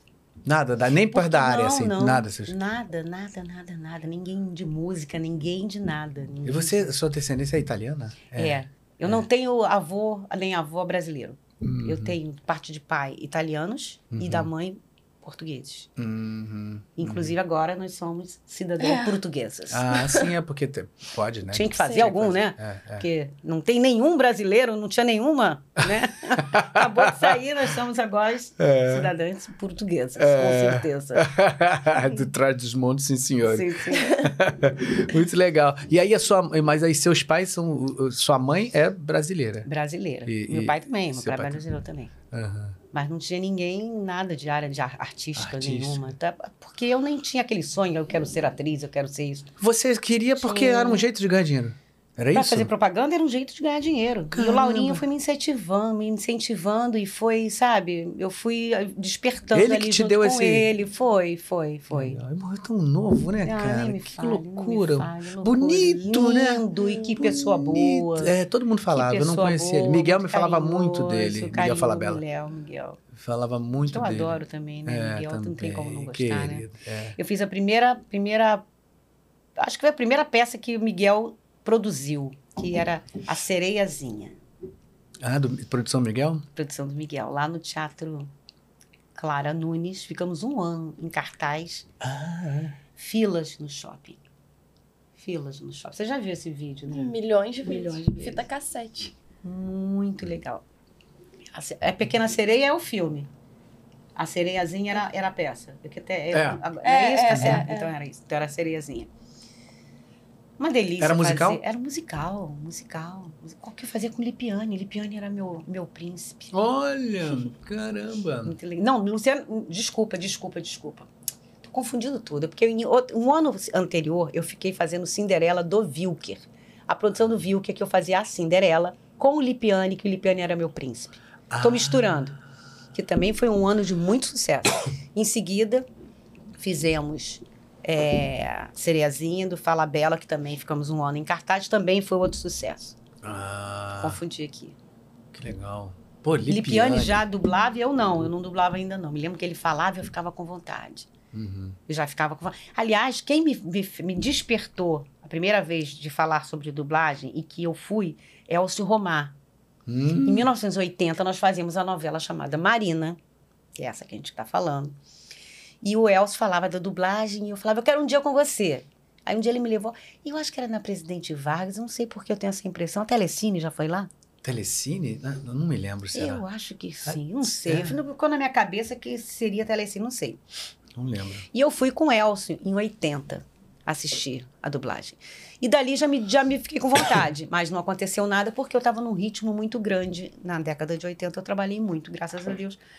Nada, da- nem por causa da área, Não, assim. não. Nada. Vocês... Nada, nada, nada, nada. Ninguém de música, ninguém de nada. ninguém E de- você, sua descendência é italiana? É. Eu não tenho avô, nem avó brasileiro. Uhum. Eu tenho parte de pai italianos e da mãe portugueses. Uhum. Inclusive, agora nós somos cidadãos É. portuguesas. Ah, sim, é porque te- pode, né? Tinha que Tem fazer que algum, fazer. né? É, é. Porque não tem nenhum brasileiro, não tinha nenhuma, né? Acabou de sair, nós somos agora as cidadãs portuguesas, É. com certeza. Do trás dos montes, sim, senhor. Sim, sim. Muito legal. E aí a sua, mas aí seus pais são, o- o- sua mãe é brasileira. Brasileira. E- meu e- pai também, meu seu pai pai brasileiro também. Aham. Mas não tinha ninguém, nada de área de ar- artística, Artística. nenhuma. tá? Porque eu nem tinha aquele sonho, eu quero ser atriz, eu quero ser isso. Você queria porque Sim. era um jeito de ganhar dinheiro. Era Pra É isso? fazer propaganda era um jeito de ganhar dinheiro. E o Caramba. Laurinho foi me incentivando, me incentivando e foi, sabe, eu fui ah, despertando Ele que ali te junto deu com esse- ele. Foi, foi, foi. Legal. É tão novo, né, Ah, cara? nem me que fale, nem me loucura. fale, loucura. Bonito, né? Lindo, e que pessoa Bonito. boa. É, todo mundo falava, eu não pessoa conhecia ele. boa, Miguel me muito falava carinhoso, muito dele. Miguel carinho, Falabella. Léo, Miguel. Falava muito Que eu dele. adoro também, né? É, Miguel, também, não tem como não gostar, né? querido. É. Eu fiz a primeira, primeira, acho que foi a primeira peça que o Miguel produziu, que era A Sereiazinha, Ah, do, produção Miguel? produção do Miguel, lá no Teatro Clara Nunes. Ficamos um ano em cartaz, Ah, é. filas no shopping. Filas no shopping. Você já viu esse vídeo, né? Milhões de Milhões vezes. de vezes. Fita cassete. Muito legal. A, se- a Pequena Sereia é o filme. A Sereiazinha era, era a peça. Eu que até, eu- É. agora- não É, é isso, é, tá certo? é, é. Então era isso. Então era a Sereiazinha. Uma delícia. Era musical? fazer- Era musical, musical. Qual que eu fazia com Lipiane? Lipiane era meu, meu príncipe. Olha, caramba. Muito legal. Não, Luciano, desculpa, desculpa, desculpa. Tô confundindo tudo, porque em outro- um ano anterior eu fiquei fazendo Cinderela do Vilker. A produção do Vilker que eu fazia a Cinderela com o Lipiane, que o Lipiane era meu príncipe. Tô Ah. misturando. Que também foi um ano de muito sucesso. Em seguida, fizemos é, Cereazinha do Fala Bela, que também ficamos um ano em cartaz, também foi outro sucesso. Ah, Confundi aqui. que legal. Pô, Lipiane. Lipiane já dublava e eu não, eu não dublava ainda não. Me lembro que ele falava e eu ficava com vontade. Uhum. Eu já ficava com. Aliás, quem me, me- me despertou a primeira vez de falar sobre dublagem e que eu fui é Elcio Romar. Hum. Em 1980, nós fazíamos a novela chamada Marina, que é essa que a gente está falando. E o Elcio falava da dublagem e eu falava, eu quero um dia com você. Aí um dia ele me levou, e eu acho que era na Presidente Vargas, eu não sei porque eu tenho essa impressão. A Telecine já foi lá? Telecine? Ah, Eu não me lembro, será? Eu acho que sim, não sei. é. Ficou na minha cabeça que seria Telecine, não sei. Não lembro. E eu fui com o Elcio em 80 assistir a dublagem. E dali já me, já me fiquei com vontade, mas não aconteceu nada porque eu estava num ritmo muito grande. Na década de 80 eu trabalhei muito, graças a Deus.